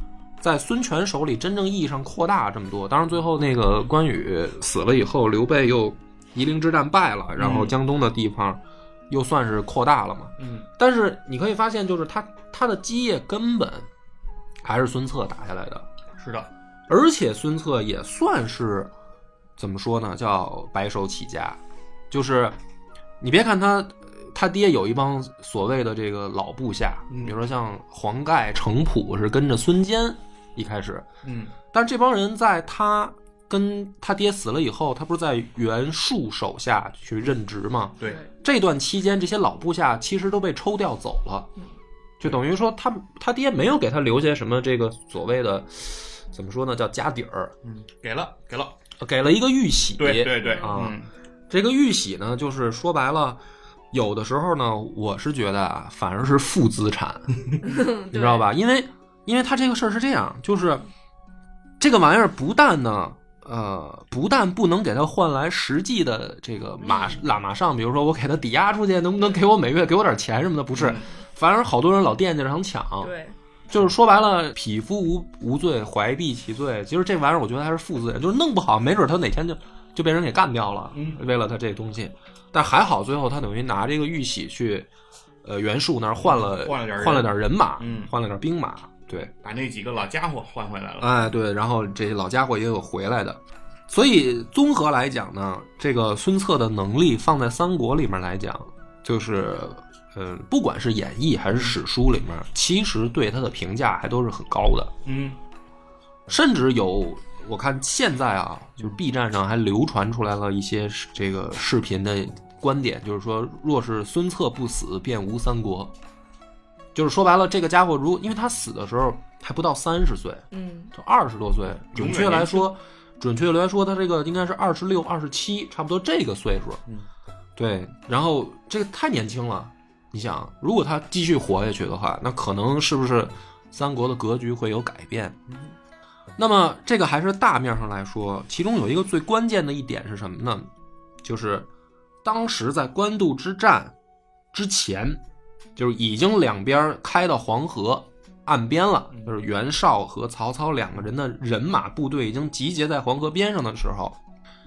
在孙权手里真正意义上扩大这么多。当然，最后那个关羽死了以后，刘备又夷陵之战败了，然后江东的地方又算是扩大了嘛。嗯但是你可以发现，就是他他的基业根本还是孙策打下来的，是的，而且孙策也算是怎么说呢，叫白手起家，就是你别看他。他爹有一帮所谓的这个老部下，嗯比如说像黄盖、程普是跟着孙坚一开始，嗯但是这帮人在他跟他爹死了以后，他不是在袁术手下去任职吗？对，这段期间，这些老部下其实都被抽调走了，就等于说他他爹没有给他留下什么这个所谓的怎么说呢，叫家底儿，嗯，给了给了，给了一个玉玺。对对对，啊嗯这个玉玺呢，就是说白了，有的时候呢，我是觉得啊，反而是负资产，你 你知道？吧？因为因为他这个事儿是这样，就是这个玩意儿不但呢，呃，不但不能给他换来实际的这个马拉马上，比如说我给他抵押出去，能不能给我每月给我点钱什么的？不是，反而好多人老惦记着想抢，对，就是说白了，匹夫无无罪，怀璧其罪。其实这玩意儿，我觉得还是负责任，就是弄不好，没准他哪天就就被人给干掉了。嗯为了他这东西，但还好最后他等于拿这个玉玺去，呃，袁术那儿换了换了点人换了点人马，嗯换了点兵马。对，把那几个老家伙换回来了。哎对，然后这老家伙也有回来的。所以综合来讲呢，这个孙策的能力放在三国里面来讲，就是。嗯，不管是演义还是史书里面，其实对他的评价还都是很高的。嗯，甚至有我看现在啊，就是 B 站上还流传出来了一些视这个视频的观点，就是说，若是孙策不死，便无三国。就是说白了，这个家伙如因为他死的时候还不到三十岁，嗯，就二十多岁，永准确远来说，准确来说，他这个应该是二十六、二十七，差不多这个岁数。嗯，对。然后这个太年轻了，你想，如果他继续活下去的话，那可能是不是三国的格局会有改变？嗯那么这个还是大面上来说，其中有一个最关键的一点是什么呢？就是当时在官渡之战之前，就是已经两边开到黄河岸边了，就是袁绍和曹操两个人的人马部队已经集结在黄河边上的时候，